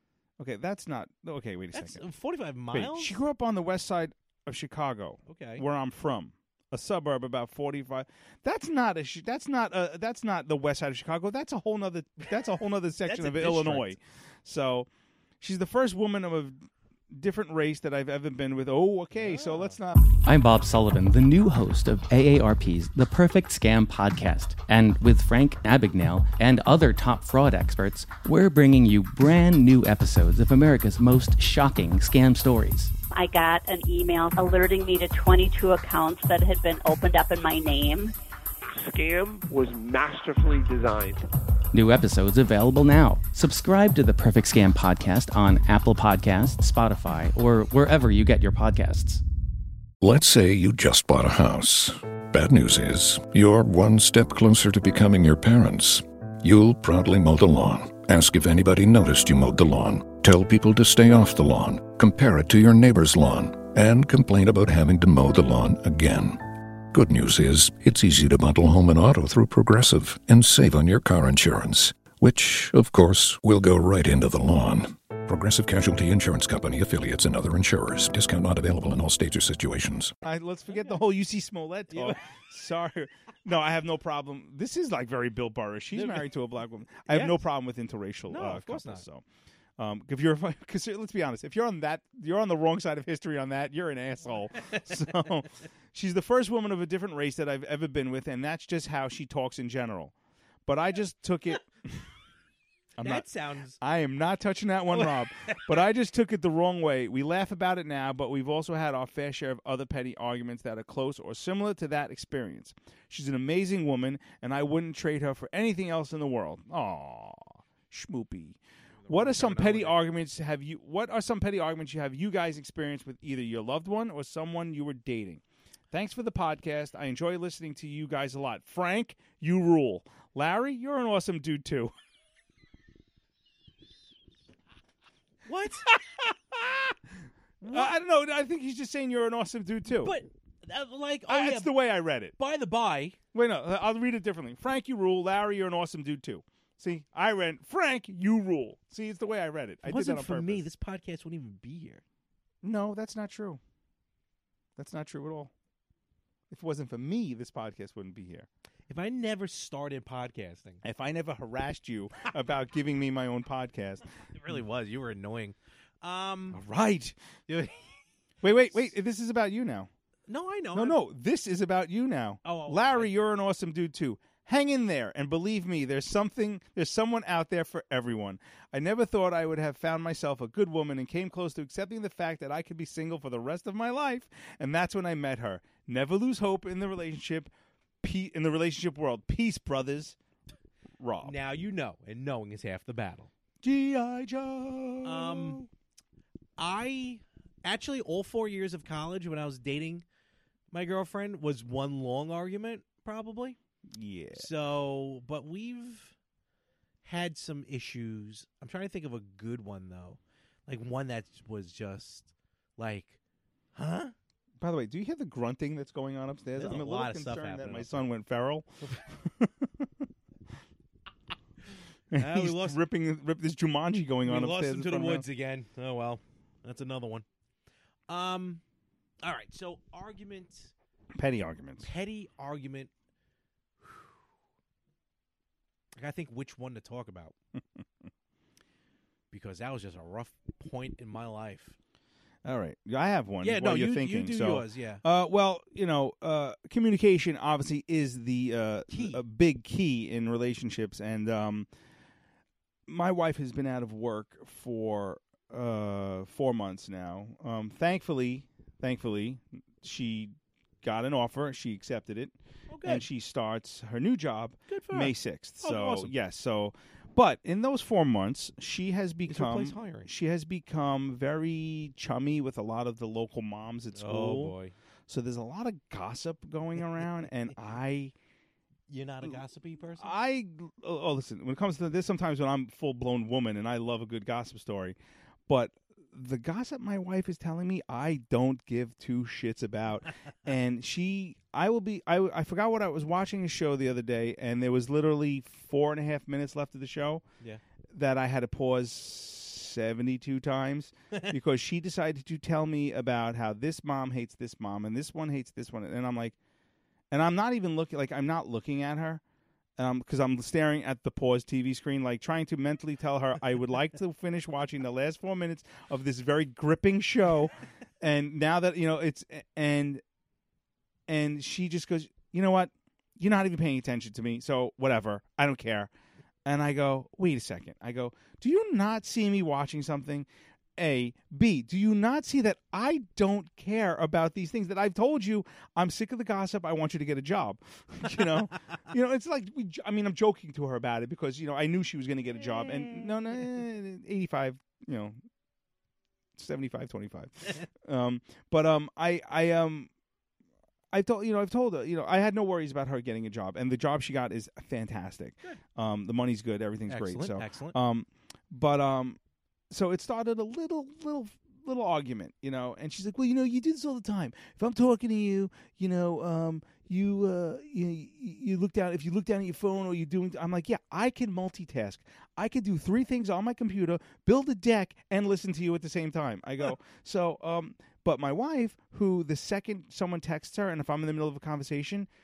Okay, that's not okay. Wait a That's second. 45 Wait, miles. she grew up on the west side of Chicago. Okay. where I'm from, a suburb about 45. That's not a. Chi- That's not a. That's not the west side of Chicago. That's a whole nother. That's a whole nother section a of district. Illinois. So, she's the first woman of a different race that I've ever been with. Oh, okay. Ah. So let's not. I'm Bob Sullivan, the new host of AARP's The Perfect Scam podcast. And with Frank Abagnale and other top fraud experts, we're bringing you brand new episodes of America's most shocking scam stories. I got an email alerting me to 22 accounts that had been opened up in my name. Scam was masterfully designed. New episodes available now. Subscribe to the Perfect Scam podcast on Apple Podcasts, Spotify, or wherever you get your podcasts. Let's say you just bought a house. Bad news is, you're one step closer to becoming your parents. You'll proudly mow the lawn, ask if anybody noticed you mowed the lawn, tell people to stay off the lawn, compare it to your neighbor's lawn, and complain about having to mow the lawn again. Good news is, it's easy to bundle home and auto through Progressive and save on your car insurance, which, of course, will go right into the lawn. Progressive Casualty Insurance Company affiliates and other insurers. Discount not available in all states or situations. I, let's forget the whole UC Smollett talk. Sorry. No, I have no problem. This is like very Bill Burr. She's No, married to a black woman. I have no problem with interracial. No, uh, of course couples, So, um, if you're, because let's be honest, if you're on that, you're on the wrong side of history on that. You're an asshole. so, she's the first woman of a different race that I've ever been with, and that's just how she talks in general. But I just took it. that not- sounds. I am not touching that one, Rob. But I just took it the wrong way. We laugh about it now, but we've also had our fair share of other petty arguments that are close or similar to that experience. She's an amazing woman, and I wouldn't trade her for anything else in the world. Aw, schmoopy. What are some petty arguments have you? What are some petty arguments you have you guys experienced with either your loved one or someone you were dating? Thanks for the podcast. I enjoy listening to you guys a lot. Frank, you rule. Larry, you're an awesome dude too. What? Uh, I don't know. I think he's just saying you're an awesome dude too. But uh, like, oh Uh, yeah, that's the way I read it. By the by, wait no, uh, I'll read it differently. Frank, you rule. Larry, you're an awesome dude too. See, I read Frank, you rule. See, it's the way I read it. I it did that wasn't on for purpose. me. This podcast wouldn't even be here. No, that's not true. That's not true at all. If it wasn't for me, this podcast wouldn't be here. If I never started podcasting, If I never harassed you about giving me my own podcast, it really was. You were annoying. Um, right? Dude. Wait, wait, wait. This is about you now. No, I know. No, I'm- no. This is about you now. Oh, oh, Larry, you're an awesome dude too. Hang in there, and believe me, there's something, there's someone out there for everyone. I never thought I would have found myself a good woman, and came close to accepting the fact that I could be single for the rest of my life. And that's when I met her. Never lose hope in the relationship, pe- in the relationship world. Peace, brothers. Rob. Now you know, and knowing is half the battle. G.I. Joe. Um, I actually all four years of college when I was dating my girlfriend was one long argument, probably. Yeah. So, but we've had some issues. I'm trying to think of a good one though, like one that was just like, huh? By the way, do you hear the grunting that's going on upstairs? There's I'm a a, little lot of stuff concerned that happening my up son went feral. Ah, we He's lost- ripping rip this Jumanji going on we lost upstairs. him in to the front of woods again. Oh well, that's another one. Um, all right. So argument, our Petty arguments. petty argument. I gotta think which one to talk about because that was just a rough point in my life. All right, I have one. Yeah, while no, you're you- you thinking. do so, yours, yeah. Uh, well, you know, uh, communication obviously is the uh, a big key in relationships, and um, my wife has been out of work for uh, four months now. Um, thankfully, thankfully, she got an offer. She accepted it, and she starts her new job for her. May sixth. Oh, so awesome. yes, so. But in those four months, she has become place hiring? she has become very chummy with a lot of the local moms at Oh, school. boy. So there's a lot of gossip going around, and I, You're not a gossipy person. I, oh, oh, listen. When it comes to this, sometimes when I'm full blown woman and I love a good gossip story, but the gossip my wife is telling me, I don't give two shits about. and she, I will be. I, I forgot what I was watching a show the other day, and there was literally four and a half minutes left of the show Yeah. that I had to pause 72 times because she decided to tell me about how this mom hates this mom and this one hates this one. And I'm like, and I'm not even looking, like, I'm not looking at her because um, I'm staring at the paused TV screen, like trying to mentally tell her I would like to finish watching the last four minutes of this very gripping show. And now that, you know, it's, and, and she just goes, "You know what? You're not even paying attention to me, so whatever. I don't care." And I go, "Wait a second. I go, "Do you not see me watching something?" A, B, do you not see that I don't care about these things that I've told you? I'm sick of the gossip. I want you to get a job. you know, you know, it's like we. j- I mean, I'm joking to her about it because you know I knew she was going to get a job, and no, no, eighty five. You know, 75 25 um but um i i um I told you know I've told her you know I had no worries about her getting a job and the job she got is fantastic. Um, the money's good, everything's great. Excellent, So excellent. Um, but um, so it started a little little little argument, you know, and she's like, well, you know, you do this all the time. If I'm talking to you, you know, um, you uh, you you- you look down if you look down at your phone or you're doing. I'm like, yeah, I can multitask. I can do three things on my computer, build a deck, and listen to you at the same time. I go so um. But my wife, who the second someone texts her, and if I'm in the middle of a conversation,